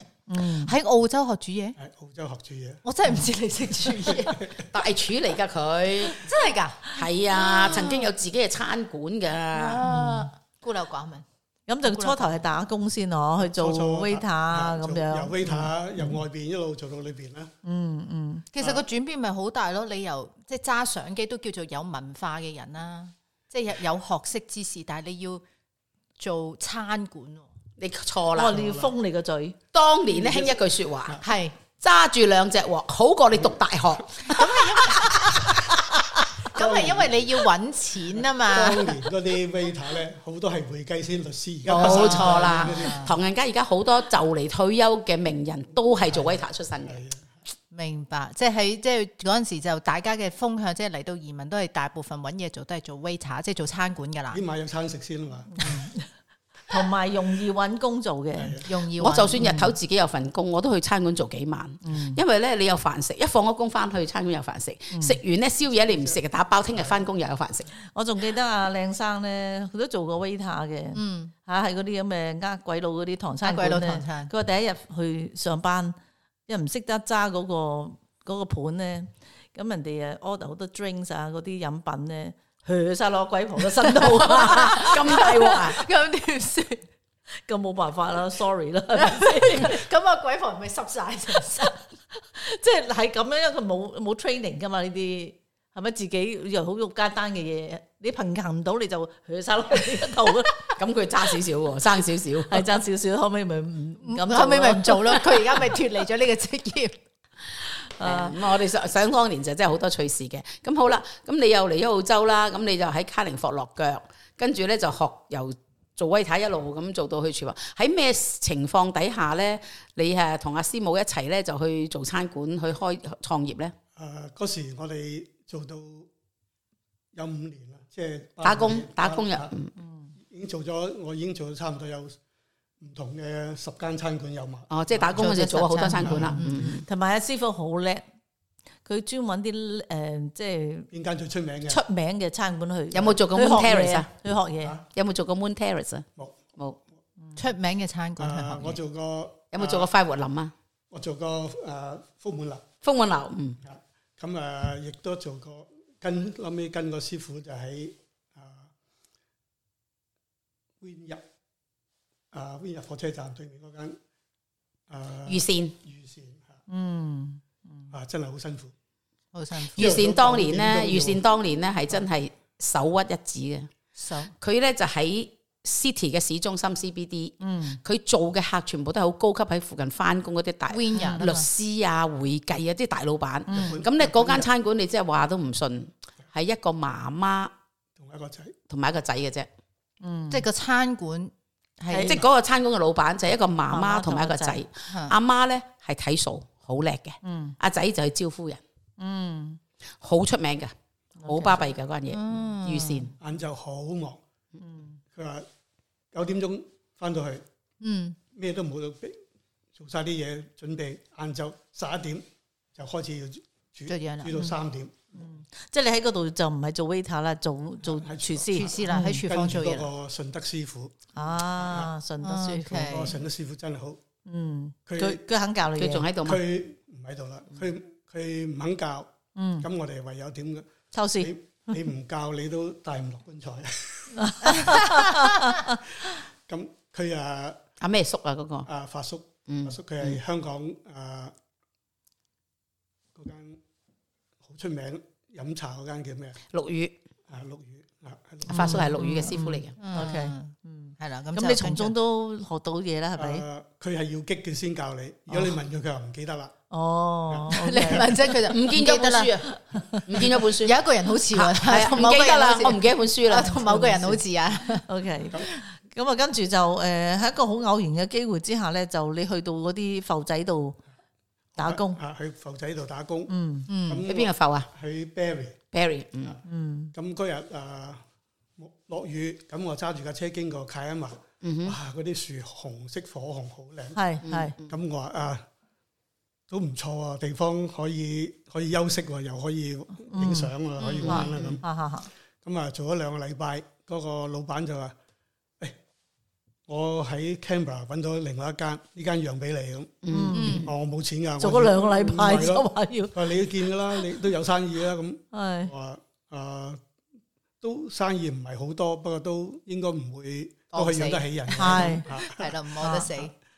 喺澳洲學煮嘢煮嘢，。喺澳洲學煮嘢。我真係唔知你識煮嘢，大廚嚟㗎佢， 真係㗎係啊，曾經有自己嘅餐館㗎。啊！孤陋寡聞，咁就初頭係打工先咯，去做初初 waiter 啊咁做由樣。 waiter 由外邊一路做到裏邊啦。嗯嗯，其實個轉變咪好大咯。你由即係揸相機都叫做有文化嘅人啦，即係有有學識之士，但係你要做餐館喎，你錯哦，啦！你要封你個嘴。當年咧興一句说話，係揸住兩隻鑊好過你讀大學。咁係因為你要揾錢啊嘛當。年嗰啲 waiter 咧，好多係會計師、律師，而家冇不錯愁啦嗰啲，唐人街而家好多就嚟退休嘅名人都係做 waiter 出身嘅，係啊 明白，即係喺即係嗰陣時就大家嘅風向，即係嚟到移民都係大部分揾嘢做都係做 waiter，即係做啊餐館㗎啦起，碼有餐食先啊嘛。同埋容易揾工做嘅。係啊容易揾。我就算日頭自己有份工，我都去餐館做幾晚，因為咧你有飯食，一放咗工翻去餐館有飯食，食完咧宵夜你唔食打包，聽日翻工又有飯食。我仲記得阿靚生咧，佢都做過 waiter 嘅。嗯，嚇喺嗰啲咁嘅呃鬼佬嗰啲唐餐呃鬼佬館咧唐餐佢話第一日去上班，因為唔識得揸嗰、個嗰、個盤咧，咁人哋誒 order 好多 drinks 啊，嗰啲飲品咧，去晒落鬼婆嘅身 度，咁大鑊啊！咁點算？咁冇辦法啦 ，sorry 啦，咁啊鬼房咪濕晒成身。即係係咁樣，因為佢冇冇 training 噶嘛呢啲。係咪自己又好肉簡單嘅嘢？你平衡唔到你就去晒落呢度啦，咁佢揸少少喎，生少少。係爭少少，後尾咪唔唔敢做咯後尾咪唔做咯，佢而家咪 脱離咗呢個職業。 啊咁我哋想想當年就真係好多趣事嘅。咁好啦，咁你又嚟咗澳洲啦，咁你就喺卡靈霍落腳，跟住咧就學由做威太一路咁做到去廚房。喺咩情況底下咧，你係同阿師母一齊咧就去做餐館去開創業咧？誒啊嗰時我哋做到有五年啦，即係八打工年打工入，啊嗯已經做咗，我已經做咗差唔多有唔同嘅十間餐館有埋。哦，即係打工嗰陣做咗好多餐館啦。嗯同埋阿師傅好叻，佢專揾啲誒即係邊間最出名嘅？出名嘅餐館去。有冇做過去學 Moon 嘢 Terrace 啊？去學嘢啊有冇做過 Moon Terrace 啊？冇冇。出名嘅餐館香港，誒啊我做過有冇做過？過快活林啊？我做過誒福滿樓，風雲樓，嗯，咁誒亦都做過跟後尾跟個師傅就喺誒 Win 入啊 Win 入火車站對面嗰間誒御膳。御膳嚇。嗯，啊，真係好辛苦。好辛苦，預善當年咧，預善當年咧係真係首屈一指嘅。手佢咧就喺 City 嘅市中心 CBD，嗯佢做嘅客全部都係好高級，喺附近翻工嗰啲大 win 人律師啊、會計啊，即係大老闆。嗯咁咧嗰間餐館你真係話都唔信，係一個媽媽同一個仔，同埋一個仔嘅啫。即係個餐館係即係嗰個餐館嘅老闆就係一個媽媽同埋一個媽媽仔。嚇阿媽咧係睇數好叻嘅，嗯阿仔就係招呼人，嗯好出名嘅，好巴閉嘅嗰間嘢。嗯預善晏晝好忙。佢話九點鐘翻到去，嗯咩都冇到，做晒啲嘢準備，晏晝十一點就開始要做嘢啦嗯煮，煮到三點。即係你喺嗰度就唔係做 waiter 啦，做做係廚廚師師啦喺廚跟房住做嗰嘢啦，個順德師傅，啊，順德書 OK 係嗰個順德師傅真係好，嗯，佢佢佢肯教你佢仲嘢，喺度嘛？佢唔喺度啦，嗯佢佢唔肯教，嗯，咁我哋唯有 點嘅？偷師你你唔教你都帶唔落棺材。咁佢啊阿咩叔啊嗰個，啊發叔，嗯發，叔佢係香港啊嗰間好出名飲茶嗰間叫咩啊？陸羽，啊陸羽啊，喺陸羽發叔係陸羽嘅師傅嚟嘅。嗯 OK 嗯係啦，咁咁就你從中跟住都學到嘢啦，係咪？啊佢係要激嘅先教你，如果你問佢，佢話唔記得啦。哦，你問真佢就嗯 唔見咗本啦，書啊，唔見咗本書，有一個人好似 嚇係喎，啊同唔某個記得人啦好，似我唔記得本書啦嗯啊。同某個人好似啊， OK，咁啊，跟住就诶喺一個好偶然嘅機會之下咧，就你去到嗰啲埠仔度打工，啊，去埠仔度打工。嗯嗯喺咁邊個埠啊去 Barry， ？Barry，嗯，嗯，咁嗰日啊落落雨，咁我揸住架車經過凱恩華，嗯哼，嗯哇！嗰啲樹紅色火紅，好靚。係 Ừ. 嗯係，咁我話啊，都唔錯啊，地方可以可以休息喎，又可以嗯影相喎，可以玩啦啊咁。哈哈哈，咁啊，做咗兩個禮拜，嗰個老闆就話：，誒，我喺 Canberra 揾到另外一間，呢間讓俾你咁。嗯，嗯我冇錢㗎，做我咗兩個禮拜唔係就咯話要佢話你都見㗎啦，你都有生意啦咁。係我話啊，都生意唔係好多，不過都應該唔會都可以養得起人嘅。係啊係啦，唔餓得死，